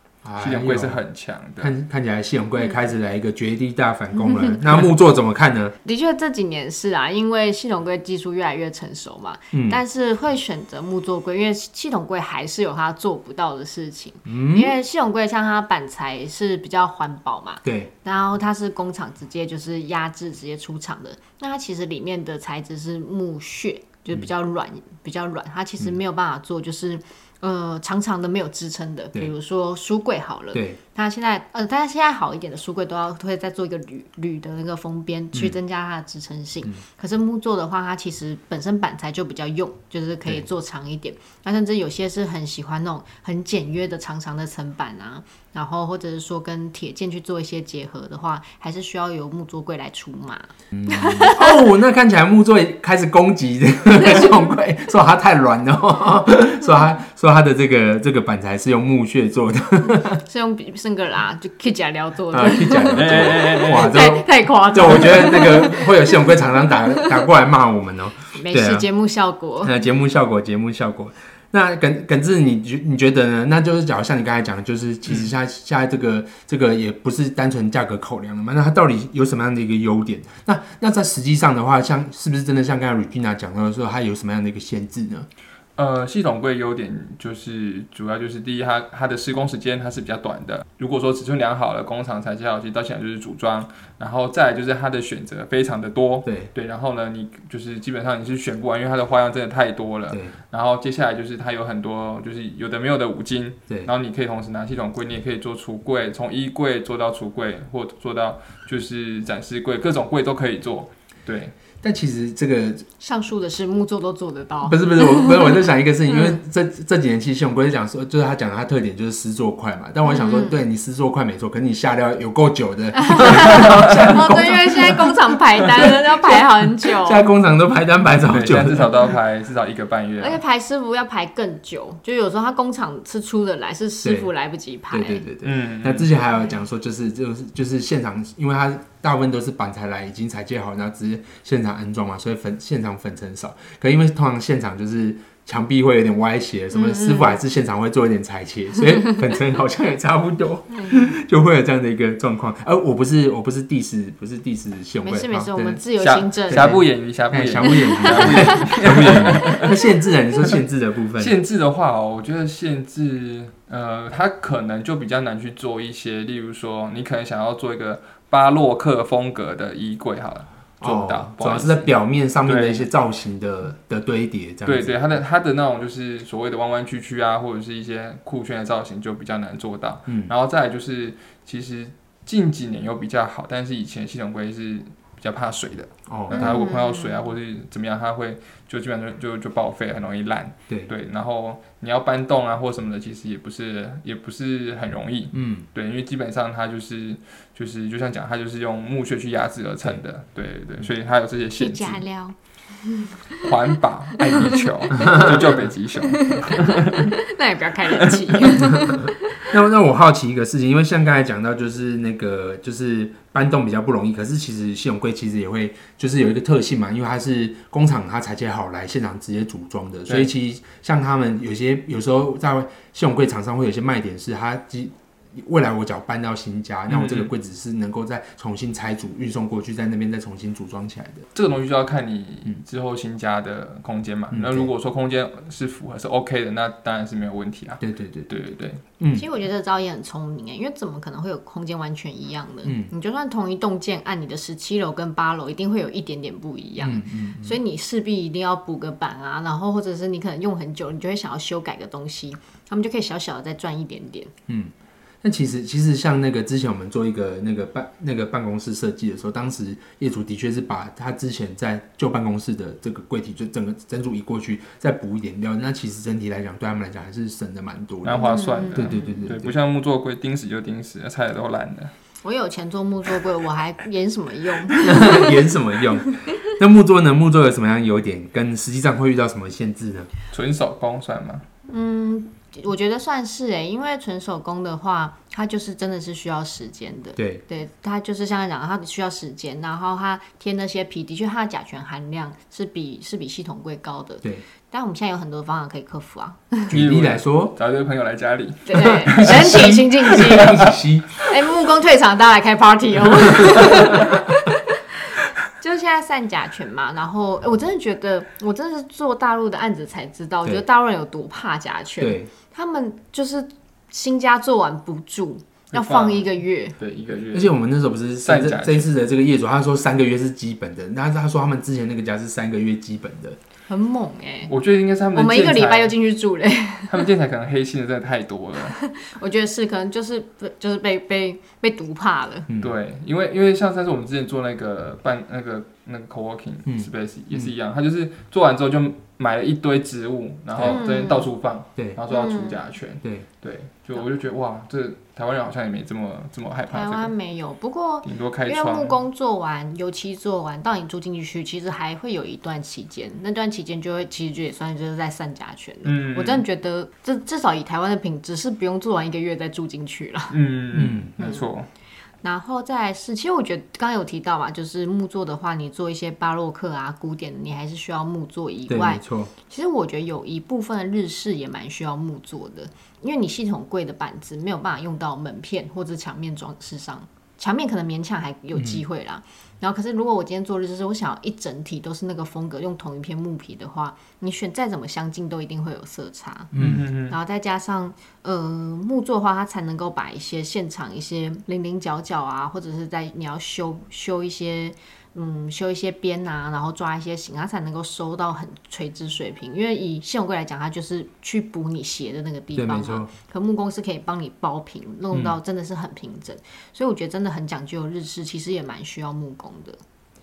系统柜是哎呦很强的。看看起来系统嗯柜开始来一个绝地大反攻 了。那木作怎么看呢？ 的确这几年是啊，因为系统柜技术越来越成熟嘛，嗯但是会选择木作柜，因为系统柜还是有它做不到的事情，嗯，因为系统柜像它板材是比较环保嘛，对然后它是工厂直接就是压制直接出厂的，那它其实里面的材质是木屑，就嗯比较软，比较软，它其实没有办法做就是。呃，长长的没有支撑的，对比如说书柜好了，对，它现在呃，但是现在好一点的书柜都要会再做一个铝铝的那个封边，嗯去增加它的支撑性。可是木做的话，它其实本身板材就比较用，就是可以做长一点。那甚至有些是很喜欢那种很简约的长长的层板啊，然后或者是说跟铁件去做一些结合的话，还是需要由木做柜来出马。 哦，那看起来木作开始攻击 这个系统柜，说它太软了哦，说它说它的这个这个板材是用木屑做的，是用比那个啦，就 K 甲料做啊，的，去讲的，哎哎哎哎哎哇，这太太夸对，张，我觉得那个会有系统柜厂商打打过来骂我们哦、没对事，啊节目效果。那节目效果，节目效果。那耿耿志，你觉你觉得呢？那就是假如像你刚才讲的，就是其实现在现在这个这个也不是单纯价格考量的嘛。那它到底有什么样的一个优点？那那在实际上的话，像是不是真的像刚才 Regina 讲到的说，它有什么样的一个限制呢？呃，系统柜优点就是主要就是第一，它它的施工时间它是比较短的。如果说尺寸量好了，工厂材质好，其实到现在就是组装，然后再来就是它的选择非常的多。对对，然后呢，你就是基本上你是选不完，因为它的花样真的太多了。对然后接下来就是它有很多就是有的没有的五金，对，然后你可以同时拿系统柜，你也可以做橱柜，从衣柜做到橱柜，或做到就是展示柜，各种柜都可以做。对，但其实这个上述的是木做都做得到，不是不是，我不是我在想一个事 情，因为这这几年其实我们不是讲说，就是他讲他特点就是施作快嘛，但我想说，对你施作快没错，可是你下料有够久的， 哦，对，因为 现在工厂排单真的要排很久， 现在工厂都排单排这么对，久现在，至少都要排至少一个半月而啊。且排师傅要排更久，就有时候他工厂是出得来，是师傅来不及排对。对对对。嗯，那之前还有讲说，就是就是就是现场，因为它大部分都是板材来已经裁切好，然后直接现场安装嘛，所以粉现场粉尘少。可因为通常现场就是墙壁会有点歪斜，什嗯么师傅还是现场会做一点裁切，所以粉尘好像也差不多，嗯就会有这样的一个状况。而我不是我不是 diss 不是 diss 现没位，事没事，好我们对自由瑕行政。瑕不掩瑜，瑕不哎掩瑕瑜。不掩瑜，瑕不掩瑜瑕不掩瑜。 那限制呢？你说限制的部分，限制的话哦，我觉得限制，呃，它可能就比较难去做一些，例如说，你可能想要做一个巴洛克风格的衣柜，好了，做不到哦，不好主意要是思在表面上面的对一些造型的的堆叠这样对子。对，它的它的那种就是所谓的弯弯曲曲啊，或者是一些酷炫的造型就比较难做到。嗯，然后再来就是，其实近几年有比较好，但是以前系统柜是比较怕水的，哦，那它如果碰到水啊或者怎么样，它会就基本上就就就报废，很容易烂。对，对，然后你要搬动啊或什么的，其实也不是也不是很容易。嗯，对，因为基本上它就是就是就像讲，它就是用木屑去压制而成的。对对，所以它有这些去限制。加料，环保爱地球， 救救北极熊。那也不要开冷气。那那我好奇一个事情，因为像刚才讲到，就是那个就是搬动比较不容易，可是其实系统柜其实也会就是有一个特性嘛，因为它是工厂它裁切好来现场直接组装的，对所以其实像他们有些有时候在系统柜厂商会有些卖点是它即未来我只要搬到新家，那我嗯这个柜子是能够再重新拆组运送过去，在那边再重新组装起来的。这个东西就要看你之后新家的空间嘛。嗯那如果说空间是符合是 OK 的，那当然是没有问题啊。对对对，对对对，嗯其实我觉得这招也很聪明哎，因为怎么可能会有空间完全一样的？嗯你就算同一栋建案，你的十七楼跟八楼一定会有一点点不一样，嗯嗯，所以你势必一定要补个板啊，然后或者是你可能用很久，你就会想要修改个东西，他们就可以小小的再赚一点点。那其实其实像那个之前我们做一个那个办那个办公室设计的时候，当时业主的确是把他之前在旧办公室的这个柜体就整个整组移过去，再补一点料，那其实整体来讲对他们来讲还是省的蛮多蛮的。划算的。啊对对对对对，不像木作柜钉死就钉死，菜也都烂了。我有钱做木作柜，我还演什么用？ 对， 演什么用？那木作呢？木作有什么样的优点？跟实际上会遇到什么限制呢？纯手工算吗？我觉得算是哎，因为纯手工的话，它就是真的是需要时间的。对，对，它就是像讲，它需要时间，然后它贴那些皮，的确它的甲醛含量是比是比系统柜高的。对，但我们现在有很多方法可以克服啊。举例 来说，找一堆朋友来家里，对，身体清净 心。一起吸，哎、木工退场，大家来开 party 哦。 就现在散甲醛嘛，然后、哎我真的觉得，我真的是做大陆的案子才知道，我对觉得大陆人有多怕甲醛。对，他们就是新家做完不住，要会放放一个月。对，一个而月。且我们那时候不是这散甲这一次的这个业主，他说三个月是基本的，那他说他们之前那个家是三个月基本的，很猛哎、我觉得应该是他们的我们一个建材啊礼拜就进去住了、 他们建材可能黑心的真的太多了。我觉得是，可能就是被就是被被被毒怕了。嗯对，因为因为像上次我们之前做那个办那个那个 co-working 嗯 space、也是一样，他就是做完之后就买了一堆植物，然后嗯这边到处放，对然后说要除甲醛，对。对，就我就觉得哇，这台湾人好像也没这么这么害怕嗯台这个，湾没有，不过顶多开因为木窗。工做完、油漆做完，到你住进去，其实还会有一段期间，那段期间就会其实就也算就是在散甲醛了。嗯我真的觉得，这至少以台湾的品质是不用做完一个月再住进去了。嗯嗯，没错，然后再来是，其实我觉得刚刚有提到嘛，就是木作的话，你做一些巴洛克啊、古典的，你还是需要木作以对，外没，错，其实我觉得有一部分的日式也蛮需要木做的，因为你系统柜的板子没有办法用到门片或者墙面装饰上，墙面可能勉强还有机会啦。然后，可是如果我今天做日式，我想要一整体都是那个风格，用同一片木皮的话，你选再怎么相近，都一定会有色差。嗯嗯嗯，然后再加上嗯呃木作的话，它才能够把一些现场一些零零角角啊，或者是在你要修修一些嗯修一些边啊，然后抓一些形，它才能够收到很垂直水平。因为以系统柜来讲，它就是去补你斜的那个地对，方没嘛。错，嗯可木工是可以帮你包平，弄到真的是很平整。所以我觉得真的很讲究日式，其实也蛮需要木工的。